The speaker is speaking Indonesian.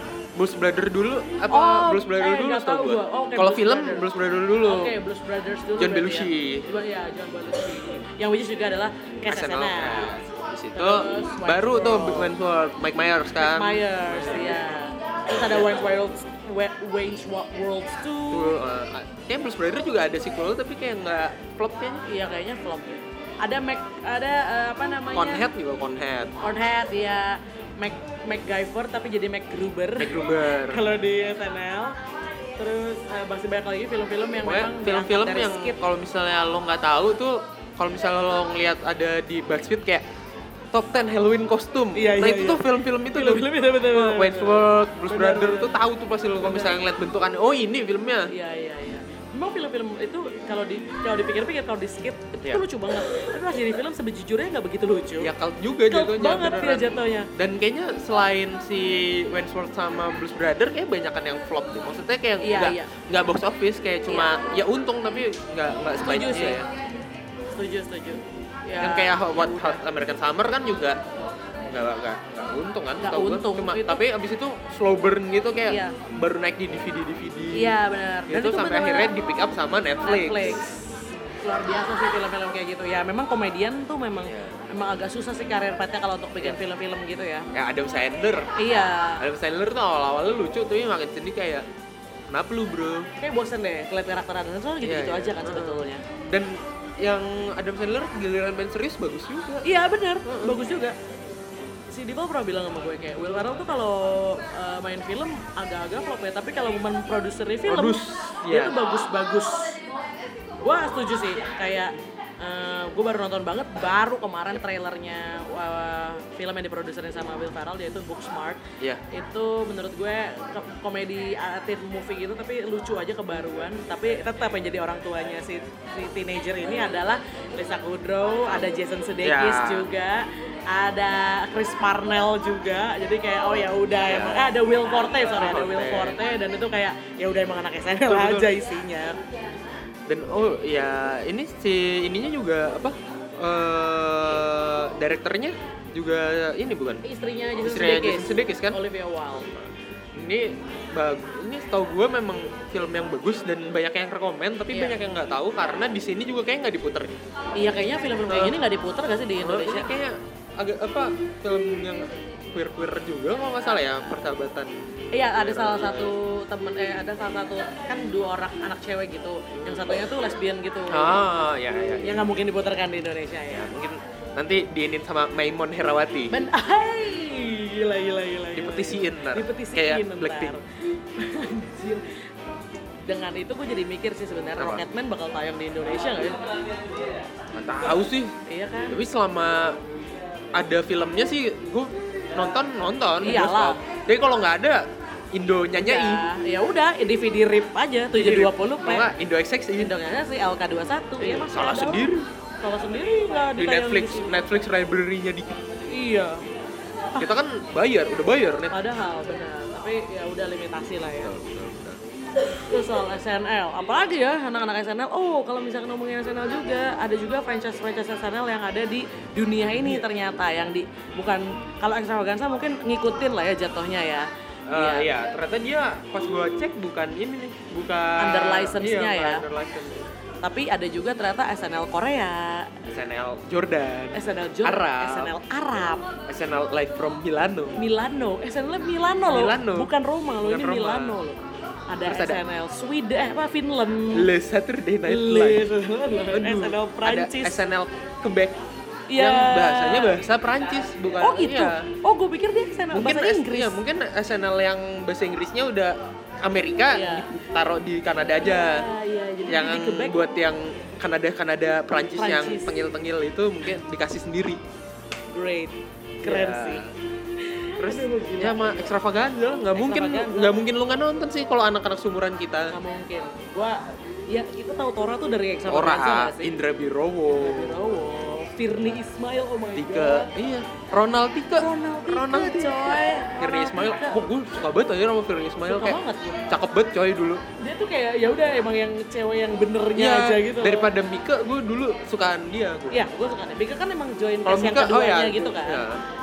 Blues Brother dulu apa Oh, Blues Brother eh, dulu nggak setahu tahu gua. gua. Oke, Kalau Blues film Brother. Blues Brother dulu. Oke, Blues Brothers dulu. John berarti Belushi. Ya. Dua- ya, John Belushi. Yang which is juga adalah Cash SNL. SNL. Ya. Di situ Terus Wayne's baru tuh World. Big Man World, Mike Myers kan. Myers, ya. Terus ada Wayne's World, Wa- Wayne's Wo- World 2. Dulu, eh, kayak Blues Brother juga ada sequel tapi kayak nggak flop kan. kayaknya. Iya, kayaknya flop. Ada Mac, ada eh, apa namanya? Conhead juga Conhead. Conhead, ya. Mac, MacGyver tapi jadi MacGruber. Mac Gruber. Kalau di SNL. Terus eh, masih banyak lagi film-film yang Pokoknya memang film-film diangkat dari yang skit. kalau misalnya lo nggak tahu tuh kalau misalnya lo ngelihat ada di Buzzfeed kayak top 10 Halloween kostum. Iya, nah iya, itu iya. tuh film-film itu tuh. Film-film itu, betul, betul, Wayne's betul. World, Bruce Benar, Brother benar. tuh tahu tuh pasti lo kalau misalnya ngeliat bentukannya. Oh, ini filmnya. Iya iya iya. Memang film-film itu kalau di kalau dipikir-pikir kalau di skip itu Iya. tuh lucu banget. Tapi pas jadi film sebejujurnya nggak begitu lucu. ya cult juga Cult jatuhnya banget dia beneran. jatuhnya. dan kayaknya selain si Wentworth sama Blues Brother kayak banyakan yang flop deh maksudnya kayak Iya, nggak iya. nggak box office kayak cuma ya untung tapi nggak nggak sebanyak sih. ya Setuju setuju. Ya, yang kayak What Hot American Summer kan juga nggak nggak nggak untung kan Nggak tau gua. untung, cuma itu- tapi abis itu slow burn gitu kayak Iya. baru naik di DVD DVD Iya benar. Dan itu sampai benar-benar akhirnya di pick up sama Netflix, Netflix. Luar biasa sih film-film kayak gitu. Ya memang komedian tuh memang Iya. memang agak susah sih karir petnya kalau untuk bikin film-film gitu ya. ya Adam Sandler Iya. Adam Sandler tuh awal-awalnya lucu tapi makin sini kayak kenapa lu bro Kayak bosen deh ngeliat karakter Adam Sandler gitu-gitu Iya, iya. aja kan sebetulnya. dan yang Adam Sandler giliran main serius bagus juga Iya benar, bagus juga. Si Dipal pernah bilang sama gue kayak Will Ferrell tuh kalau uh, main film agak-agag flop ya, tapi kalau memang produser film Produce, dia iya. tuh bagus-bagus. Gue setuju sih, kayak uh, gue baru nonton banget, baru kemarin trailernya uh, film yang diproduserin sama Will Ferrell yaitu Booksmart. Iya. Itu menurut gue ke- komedi uh, teen movie gitu tapi lucu aja kebaruan, tapi tetap yang jadi orang tuanya si, si teenager ini adalah Lisa Kudrow, ada Jason Sudeikis Ya. juga, ada Chris Parnell juga. Jadi kayak oh ya udah Ya. emang eh, ada Will Forte sorry, ada Will Forte. Forte dan itu kayak ya udah emang anak SNL Betul, betul. aja isinya. dan oh ya ini si ininya juga apa eh direkturnya juga ini bukan Istrinya Jason Istrinya Sudeikis. Jason Sudeikis, kan? Olivia Wilde. ini bag ini setahu gue memang film yang bagus dan banyak yang rekomend tapi Iya. banyak yang nggak tahu karena di sini juga kayak nggak diputer Iya kayaknya film-film kayak gini nggak diputar gak sih di Indonesia Indonesia? kayak agak apa film yang queer queer juga kalau nggak salah ya persahabatan Iya ada salah satu temen eh ada salah satu kan dua orang anak cewek gitu. Yang satunya tuh lesbian gitu. ah ya ya, ya. Ya nggak mungkin diputarkan di Indonesia ya. mungkin nanti diinin sama Maimon Herawati Ben, hai, gila gila gila. gila. Dipetisiin ntar. Dipetisiin Kayak ntar. Blackpink. Anjir. Dengan itu gue jadi mikir sih sebenarnya Apa? Rocketman bakal tayang di Indonesia nggak ya? nggak tahu sih Iya kan? tapi selama ada filmnya sih gue nonton nonton di Iyalah. bioskop. jadi kalau nggak ada Indo nyanyi Ya udah, DVD rip aja Iya, 720p. Indo XXI Indonesia sih LK21 ya masih Iya, salah ada. sendiri. Salah sendiri nggak di ditayang Netflix sini. Netflix library-nya dikit Iya. kita kan bayar udah bayar net Padahal benar, tapi ya udah limitasi lah ya. Terus soal SNL, apalagi ya anak-anak SNL. Oh, kalau misalkan ngomongin SNL juga, ada juga franchise-franchise SNL yang ada di dunia ini Iya. ternyata yang di bukan kalau extravaganza mungkin ngikutin lah ya jatuhnya ya. Eh, Iya, ternyata dia pas gua cek bukan ini nih, bukan Under license-nya iya, ya. bukan Under license. Tapi ada juga ternyata SNL Korea, SNL Jordan, SNL Jor, Arab. SNL Arab, SNL Live from Milano. Milano, SNL Milano loh, Milano. bukan Roma loh, Bukan ini Roma. Milano loh. Ada Terus ada- SNL Sweden, eh apa Finland, Le Saturday Night Live. Le- Aduh, SNL Prancis. Ada SNL Quebec. Iya. Yang bahasanya bahasa Prancis, bukan Oh gitu. iya. Oh, gue pikir dia SNL Mungkin bahasa S- Inggris. iya, mungkin SNL yang bahasa Inggrisnya udah Amerika Iya. taruh di Kanada aja. Ah, iya, jadi yang di Quebec buat yang Kanada Kanada Prancis, yang Prancis. tengil-tengil itu mungkin dikasih sendiri. great. Keren Ya. sih. Terus ya sama extravaganza nggak mungkin Extravaganza. nggak mungkin lu nggak nonton sih kalau anak-anak seumuran kita. Gak mungkin. Nah, Gua ya kita tahu Tora tuh dari Extra Ora, gak sih? Indra Birowo, Wirowo, Firly Ismail, oh my Tika, god. iya, Ronald Tika, Ronald Tika, coy. Firly Ronald Ismail, Tika. kok gue suka banget aja sama Firly Ismail Suka kayak banget. cakep banget coy dulu. Dia tuh kayak ya udah emang yang cewek yang benernya Iya, aja gitu. loh. daripada Mika, gue dulu sukaan dia. gua. Iya, gue suka deh. Bika kan emang join Kalau cast yang Mika, oh keduanya ya, gitu kan. iya.